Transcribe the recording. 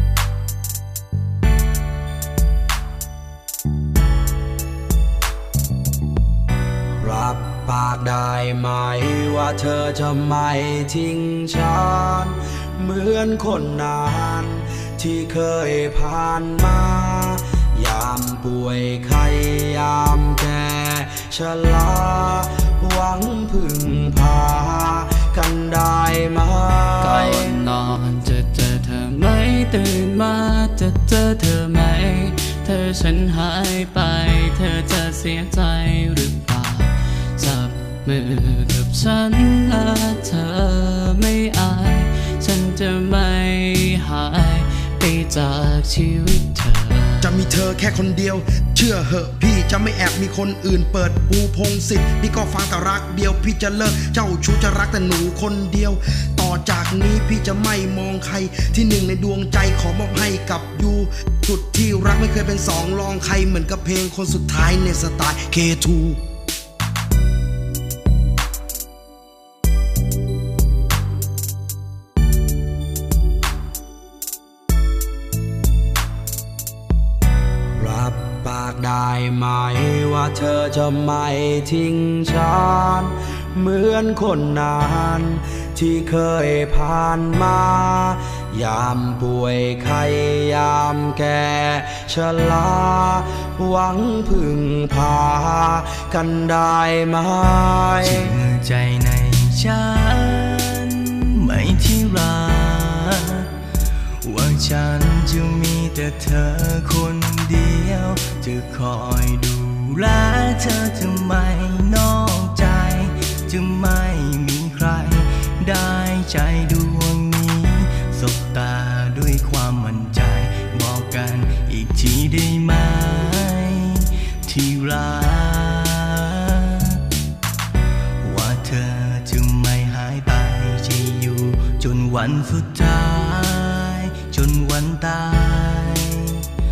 ากได้ไหมว่าเธอจะไม่ทิ้งฉัน เหมือนคนนานที่เคยผ่านมา ยามป่วยไข้ยามแก่ชราหวังพึ่งพา กันได้ไหมก่อนนอนจะเจอเธอไหมตื่นมาจะเจอเธอไหม เธอฉันหายไป เธอจะเสียใจหรือเปล่า มือกับฉันและเธอไม่อาย ฉันจะไม่หายไปจากชีวิตเธอ จะมีเธอแค่คนเดียว เชื่อเหอะพี่จะไม่แอบมีคนอื่นเปิดปูพงศิษฐ์พี่ก็ฟังแต่รักเดียว พี่จะเลิกเจ้าชู้จะรักแต่หนูคนเดียว ต่อจากนี้พี่จะไม่มองใคร ที่หนึ่งในดวงใจขอมอบให้กับยูสุดที่รักไม่เคยเป็นสองรองใครเหมือนกับเพลงคนสุดท้ายในสไตล์ K2 รับปากได้ไหมว่าเธอจะไม่ทิ้งฉัน เหมือนคนนานที่เคยผ่านมา ยามป่วยไข้ยามแก่ชราหวังพึ่งพากันได้ไหมเชื่อใจในฉันไม่ที่รักว่าฉันจะมีแต่เธอคนเดียว จะคอยดูแลเธอจะไม่นอกใจ จะไม่มีใคร ได้ใจดวงนี้สบตาด้วยความมั่นใจ บอกกันอีกทีได้ไหม ที่รักว่าเธอจะไม่หายไปจะอยู่ จนวันสุดท้าย จนวันตาย